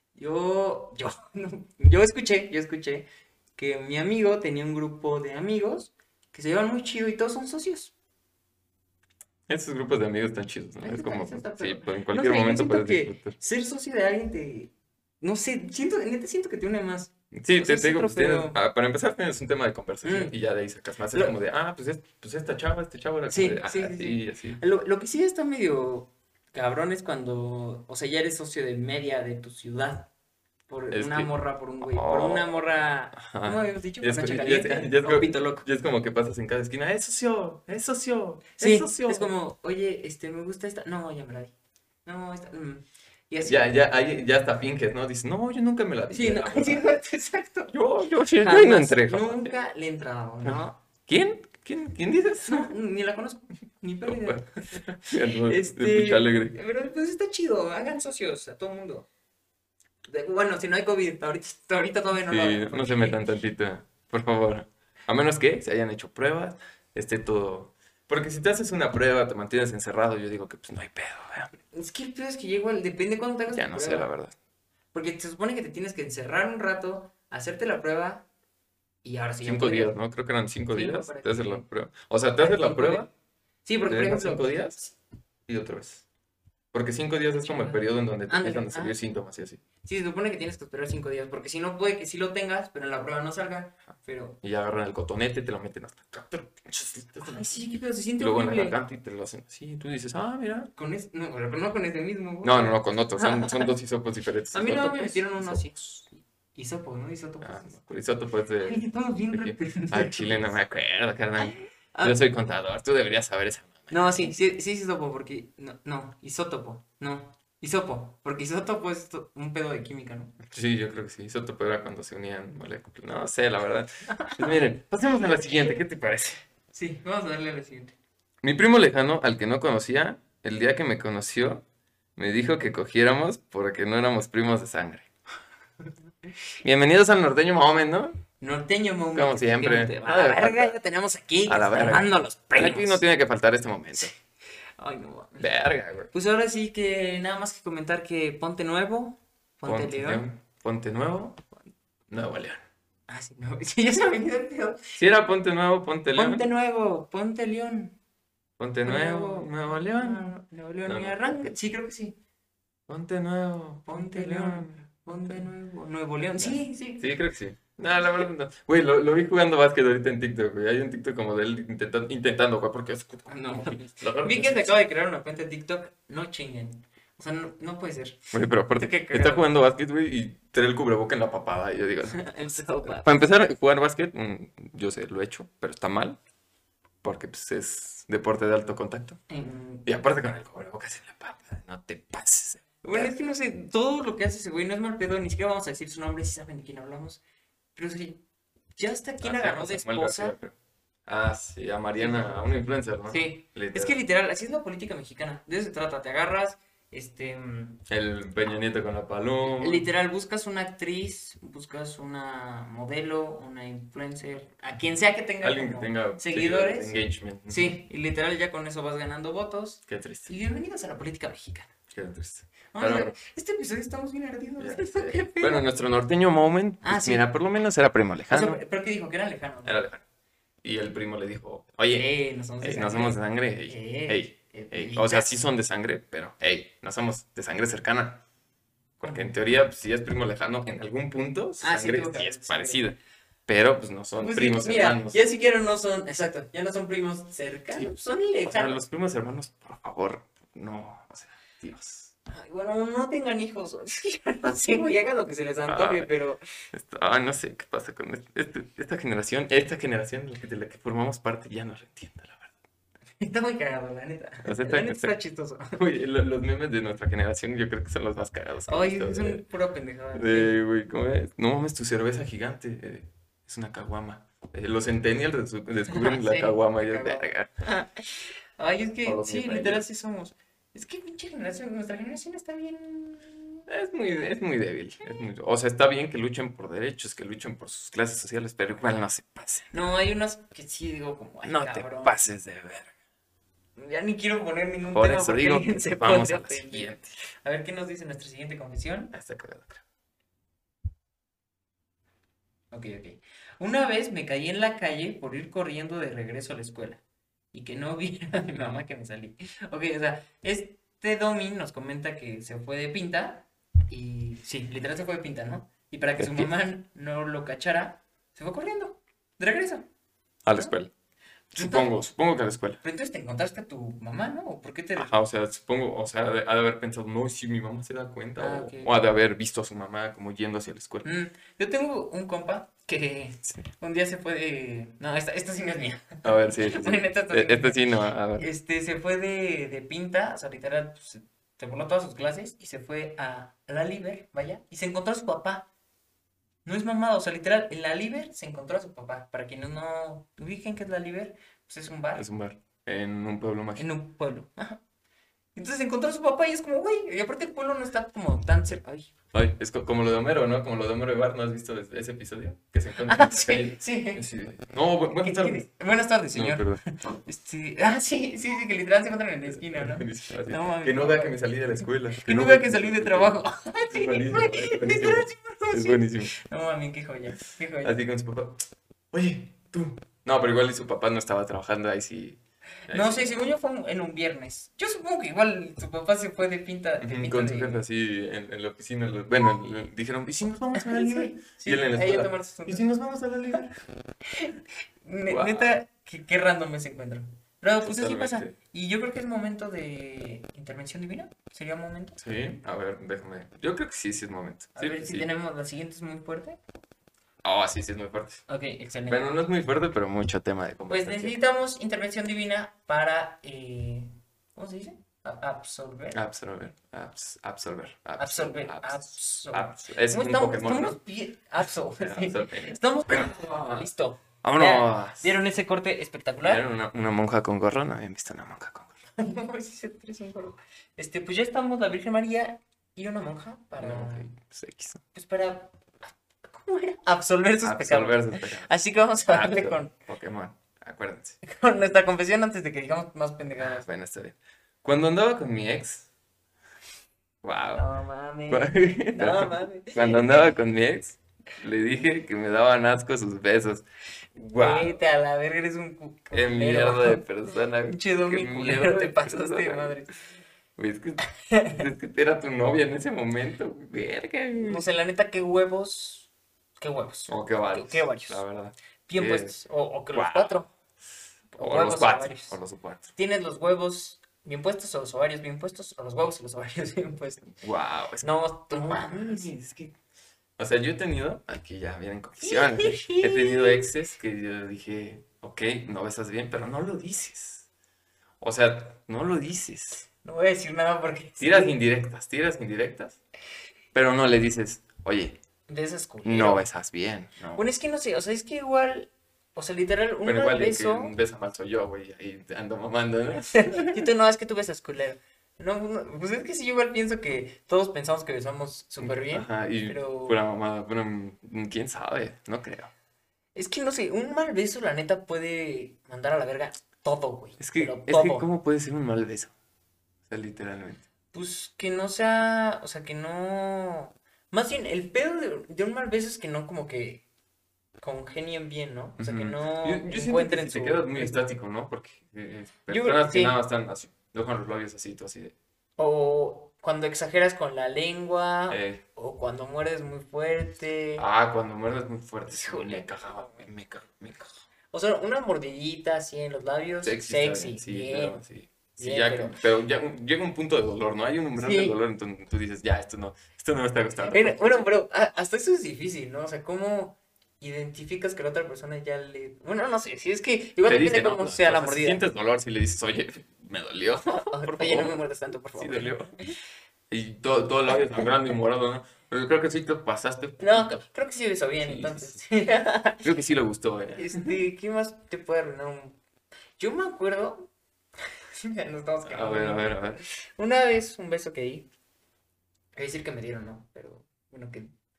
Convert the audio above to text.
Yo, yo, no, yo escuché, yo escuché que mi amigo tenía un grupo de amigos que se llevan muy chido y todos son socios. Esos grupos de amigos están chidos, ¿no? Eso Es está- como, eso está sí, perro. pues, en No cualquier sé, yo momento siento puedes que disfrutar. ser socio de alguien te, no sé, siento, neta siento que te une más. Sí, Pues te, es te digo, otro pues tienes- pedo. ah, para empezar tienes un tema de conversación Mm. y ya de ahí sacas más. Es Lo- como de, ah, pues, es- pues esta chava, este chavo era como Sí, de, ah, sí, sí, así, sí. así. Lo, lo que sí está medio cabrón es cuando, o sea, ya eres socio de media de tu ciudad. Por Es una que- morra, por un güey. Por una Oh. morra. Ajá. ¿Cómo habíamos dicho? Ya es- ¿Pacacha ya es- caliente? ya es o como- pito ¿eh? loco. Y es como que pasas en cada esquina, es socio, es socio, Sí, es socio. es como, oye, este, me gusta esta. No, ya me la vi. No, esta. mm. Y así. Ya, ya, ahí ya hasta finges, ¿no? Dices, no, yo nunca me la vi. Sí, no, sí, no, exacto. Yo, yo, sí, yo ahí no Jamás, entré. jamás. nunca le he entrado, ¿no? ¿Quién? ¿Quién? ¿Quién dices? No, ni la conozco, ni perdida. Bueno, no, de Este, pucha alegre. Pero pues está chido, hagan socios a todo mundo. De- Bueno, si no hay COVID, ahorita, ahorita todavía no lo Sí, hagan, no se porque- metan tantito, por favor. A menos que se hayan hecho pruebas, esté todo. Porque si te haces una prueba, te mantienes encerrado, yo digo que pues no hay pedo, ¿verdad? Es que el pedo es que ya igual, depende cuándo te hagas Ya tu no sé, prueba, la verdad. Porque se supone que te tienes que encerrar un rato, hacerte la prueba y ahora sí. ya Cinco podrías. días, ¿no? Creo que eran cinco Cinco días. para Te haces que- la prueba. O sea, te haces la Cinco prueba, Sí, porque por te dejan ejemplo. cinco días y otra vez. Porque cinco días es como el periodo en donde te Ah, Ándale, empiezan a salir ajá. síntomas y así. Sí, se supone que tienes que esperar cinco días, porque si no puede que sí lo tengas, pero en la prueba no salga. Pero. Y ya agarran el cotonete, te lo meten hasta acá. Ay, sí, qué pedo, se Y siente luego en la horrible. garganta y te lo hacen así. Y tú dices, ah, mira. Con es- no, pero no con ese mismo. güey. No, no, no, con otro. Son, son dos hisopos diferentes. A mí no me Isótopos, metieron uno isótopos. así. Hisopo, ¿no? Hisopo. pues, Ah, no, isótopo es de- Ay, estamos bien de que- repetidos. Al chile no me acuerdo, carnal. Ah, Yo soy contador, tú deberías saber esa mamá. No, sí, sí, sí, es hisopo, porque. No, no, isótopo, no. Hisopo, porque isótopo es to- un pedo de química, ¿no? Sí, yo creo que sí. Isótopo era cuando se unían moléculas. No sé, la verdad. Pues miren, pasemos a la siguiente, ¿qué te parece? Sí, vamos a darle a la siguiente. Mi primo lejano, al que no conocía, el día que me conoció, me dijo que cogiéramos porque no éramos primos de sangre. Bienvenidos al norteño Mahomet, ¿no? Norteño Momo. Como que efectivamente siempre. va A la Ah, verga, ya tenemos aquí. A la verga. salvando los Aquí no premios. tiene que faltar este momento. Ay, no mames. Verga, güey. Pues ahora sí que nada más que comentar que ponte nuevo, ponte, león. Ponte nuevo, Nuevo León. Ah, sí, no, sí, ya se me olvidó el pedo. Si era Ponte Nuevo, Ponte León. Ponte nuevo, ponte león. Ponte Nuevo, Nuevo. Nuevo León. Ah, Nuevo león, No, y no. arranca. Sí, creo que sí. Ponte Nuevo, Ponte Ponte León. León. Ponte nuevo, nuevo león. Sí, sí. Sí, creo que sí. No, la verdad no. Güey, lo, lo vi jugando básquet ahorita en TikTok, güey. Hay un TikTok como de él intentando, intentando güey, porque es... No. La verdad Vi no que sé. se acaba de crear una cuenta de TikTok. No chinguen. O sea, no, no puede ser. Güey, pero aparte, Qué está cagado. jugando básquet, güey, y trae el cubreboca en la papada. Y yo digo, I'm so bad. para empezar a jugar básquet, mm, yo sé, lo he hecho, pero está mal. Porque pues, es deporte de alto contacto. Em, Y aparte con el cubrebocas en la papada, no te pases. Bueno, es que no sé, todo lo que hace ese güey no es mal pedo, ni siquiera vamos a decir su nombre si saben de quién hablamos. Pero sí, ya hasta quién Ah, sí, agarró de Samuel García, esposa. creo. Ah, sí, a Mariana, a una influencer, ¿no? Sí, Literal. es que literal, así es la política mexicana. De eso se trata, te agarras, este, mm, El Peña Nieto con la paloma. literal, buscas una actriz, buscas una modelo, una influencer, a quien sea que tenga, Alguien que como tenga seguidores. engagement. Sí, y literal ya con eso vas ganando votos. Qué triste, Y bienvenidos a la política mexicana. qué triste. Vamos a Pero- ver, este episodio estamos bien ardidos. Ya, Qué eh, pedo. Bueno, nuestro norteño moment, Ah, pues, sí. mira, por lo menos era primo O sea, lejano. pero que dijo que era lejano. Era lejano. Y el primo le dijo, oye, Eh, nos somos ey, no somos de sangre, ey, Eh. ey, ey. Eh, O sea, sí son de sangre, pero, ey, no somos de sangre cercana. Porque en teoría, pues, si es primo lejano, en algún punto su Ah, sí, sangre tuvo que sí haber es sangre. parecida. Pero, pues, no son Pues sí, primos mira, hermanos. Ya siquiera no son, exacto, ya no son primos cercanos, son O sea, lejanos. los primos hermanos, por favor, no, o sea, Dios. Ay, bueno, no tengan hijos, es que ya no sé, güey, hagan lo que se les antoje, Ay. pero Esto- ay, no sé qué pasa con este- este- esta generación, esta generación de la que, de la que formamos parte, ya no la entiendo, la verdad. está muy cagado, la neta. O sea, está- la neta está- está chistoso. Güey, lo- los memes de nuestra generación yo creo que son los más cagados. que he Ay, visto, es de- un puro pendejada. sí. de, güey, ¿cómo es? No mames, tu cerveza gigante, eh, es una caguama. Eh, los centennials desu- descubren la Sí, caguama y la es caguama. verga. Ay, es O que los sí, millennials. literal sí somos. Es que pinche generación, nuestra generación está bien. Es muy, es muy débil. es muy- o sea, está bien que luchen por derechos, que luchen por sus clases sociales, pero igual no se pasen. No, hay unas que sí digo como, ay, No cabrón. te pases de verga. Ya ni quiero poner ningún Por tema eso porque digo alguien que se vamos podría a la ofender. siguiente. A ver qué nos dice nuestra siguiente confesión. Ah, está cagado, creo. Ok, ok. Una vez me caí en la calle por ir corriendo de regreso a la escuela y que no viera a mi mamá que me salí. Ok, o sea, este Domi nos comenta que se fue de pinta y sí, literal se fue de pinta, ¿no? Y para que su mamá no lo cachara, se fue corriendo. De regreso. A la escuela. Supongo, supongo que a la escuela. Pero entonces te encontraste a tu mamá, ¿no? ¿O por qué te.? Ajá, o sea, supongo, o sea, ha de ha de haber pensado, no, si mi mamá se da cuenta, Ah, o, ok. o ha de haber visto a su mamá como yendo hacia la escuela. Mm, yo tengo un compa que Sí. un día se fue de. No, esta, esta sí no es mía. A ver, sí, sí, sí. Bueno, esta está E- bien. Este sí, no, a ver. Este se fue de, de pinta, o sea, literal, pues, se- se voló todas sus clases y se fue a la Liber, vaya, y se encontró a su papá. No es mamada, o sea, literal, en la Liber se encontró a su papá. Para quienes no ubiquen qué es la Liber, pues es un bar Es un bar. En un pueblo mágico. en un pueblo. Ajá. Entonces se encontró a su papá y es como, güey, y aparte el pueblo no está como tan cerca. Ay. Ay, es co- como lo de Homero, ¿no? Como lo de Homero y Bart, ¿no has visto ese ese episodio? Que se encuentran Ah, en la sí, calle. sí. Sí. No, bu- ¿Qué- buenas qué tardes. dice? Buenas tardes, No, señor. perdón. Este, ah, sí, sí, sí, que literal se encuentran en la esquina, ¿no? Así, No, mames. que no vea que me salí de la escuela. Que no vea que salí de trabajo. Sí, Es buenísimo, güey, es buenísimo. literal, sí, no, Es sí. buenísimo. No mami, qué joya, qué joya. Así con su papá. Oye, tú. No, pero igual y su papá no estaba trabajando ahí sí. ahí No sí. sé, según yo fue un- en un viernes. Yo supongo que igual su papá se fue de pinta. De Ujú, pinta Con de... su jefe así en, en la oficina. lo- bueno, le- le dijeron, ¿y si nos vamos a la libre? Sí, sí, y él en la ahí a escuela. tomarse su- Ah, ¿Y si nos vamos a la libre? Ne- Guau. Neta, qué, qué random se encuentro. Pero pues así pasa. Totalmente. Y yo creo que es momento de intervención divina. Sería un momento. Sí, a ver, déjame. Yo creo que sí, sí es momento. A Sí, ver si sí. tenemos la siguiente es muy fuerte. Ah, sí, sí es muy fuerte. Ok, excelente. Bueno, no es muy fuerte, pero mucho tema de pues conversación. necesitamos intervención divina para. eh, ¿Cómo se dice? A- Absorber. Absorber, abs- absorber, abs- Absorber. Ah, abs- Absorber. abs- Es ¿Cómo un estamos? Pokémon, ¿no? Estamos bien. Absorber. sí. Absorber. Estamos ah, listo. ¡Vámonos! ¿Vieron ese corte espectacular? ¿Vieron una, una monja con gorro? No habían visto una monja con gorro. No, ese es el tres en coro. Este, pues ya estamos la Virgen María y una monja para No, ok, pues, X. pues para ¿cómo era? absolver sus pecados. Absorber sus pecados. Así que Ah, vamos a darle Absorber. con, Pokémon, acuérdense. con nuestra confesión antes de que digamos más Ah, pendejadas. Bueno, está bien. Cuando andaba con mi ex. Wow. No mames. No Cuando mames. cuando andaba con mi ex, le dije que me daban asco sus besos. Wow. Vete a la verga, eres un cu- Qué culero. mierda de persona. Pinche Domi qué culero, mierda te de pasaste de persona. madre. Güey, es que, es que era tu novia en ese momento. güey. Verga. güey. No sé, la neta, qué huevos. Qué huevos. O que varios. Qué- qué varios. La verdad. Bien qué- puestos. O, o que los Guau. cuatro. O, Huevos los o cuatro. varios. O los cuatro. ¿Tienes los huevos bien puestos o los ovarios bien puestos? ¿O los huevos y los ovarios bien puestos? Wow. Es No, tú No mames. mames, es que. O sea, yo he tenido. Aquí ya vienen confesiones. ¿eh? He tenido exes que yo dije, ok, no besas bien, pero no lo dices. O sea, no lo dices. No voy a decir nada porque. Tiras indirectas, tiras indirectas, pero no le dices, oye, De esas culero. no besas bien. No. Bueno, es que no sé, o sea, es que igual. O sea, literal, un Bueno, mal igual y que beso. un besa mal soy yo, güey, ahí te ando mamando, ¿no? Y tú no, es que tú besas culero. No, no, pues es que sí, yo igual pienso que todos pensamos que besamos súper bien. Ajá, y pero- pura mamada, bueno, mm, quién sabe, no creo. Es que no sé, un mal beso, la neta, puede mandar a la verga todo, güey. Es que, pero es que, todo. ¿cómo puede ser un mal beso? O sea, literalmente. Pues que no sea, o sea, que no... Más bien, el pedo de, de un mal beso es que no como que congenien bien, ¿no? O sea, que Ujú. no Yo, yo siento que encuentren si te su- quedas muy estático, ¿no? Porque eh, eh, Yo- personas que sí. nada más están así, no con los labios así, tú así de, O cuando exageras con la lengua, eh, o cuando muerdes muy fuerte. ah, cuando muerdes muy fuerte, sí, Híjole. me cagaba, güey, me cagaba, me cagaba. O sea, una mordidita así en los labios, Sexy, está sexy, bien, sí, bien. claro, sí. Sí, bien, ya que- pero- pero... ya un- llega un punto de dolor, ¿no? Hay un umbral Sí. de dolor, entonces tú dices, ya, esto no, esto no me está gustando. Mira, bueno, pero a- hasta eso es difícil, ¿no? O sea, ¿cómo identificas que la otra persona ya le... Bueno, no sé, si es que igual Te depende dice, ¿no? cómo O sea la sea, si mordida. sientes dolor, si le dices, oye, me dolió, por Oye, no me favor. muerdas tanto, por sí favor. dolió. Y todo, todo el labio sangrando y morado, ¿no? Pero yo creo que sí te pasaste. No, c- creo que sí besó bien, Sí, entonces. sí, Creo que sí le gustó, ¿eh? este, ¿qué más te puede arruinar un...? Yo me acuerdo... Mira, Nos estamos A quedando ver, a ver, a ver. Una vez un beso que di... Es decir que me dieron, ¿no? Pero, bueno, que...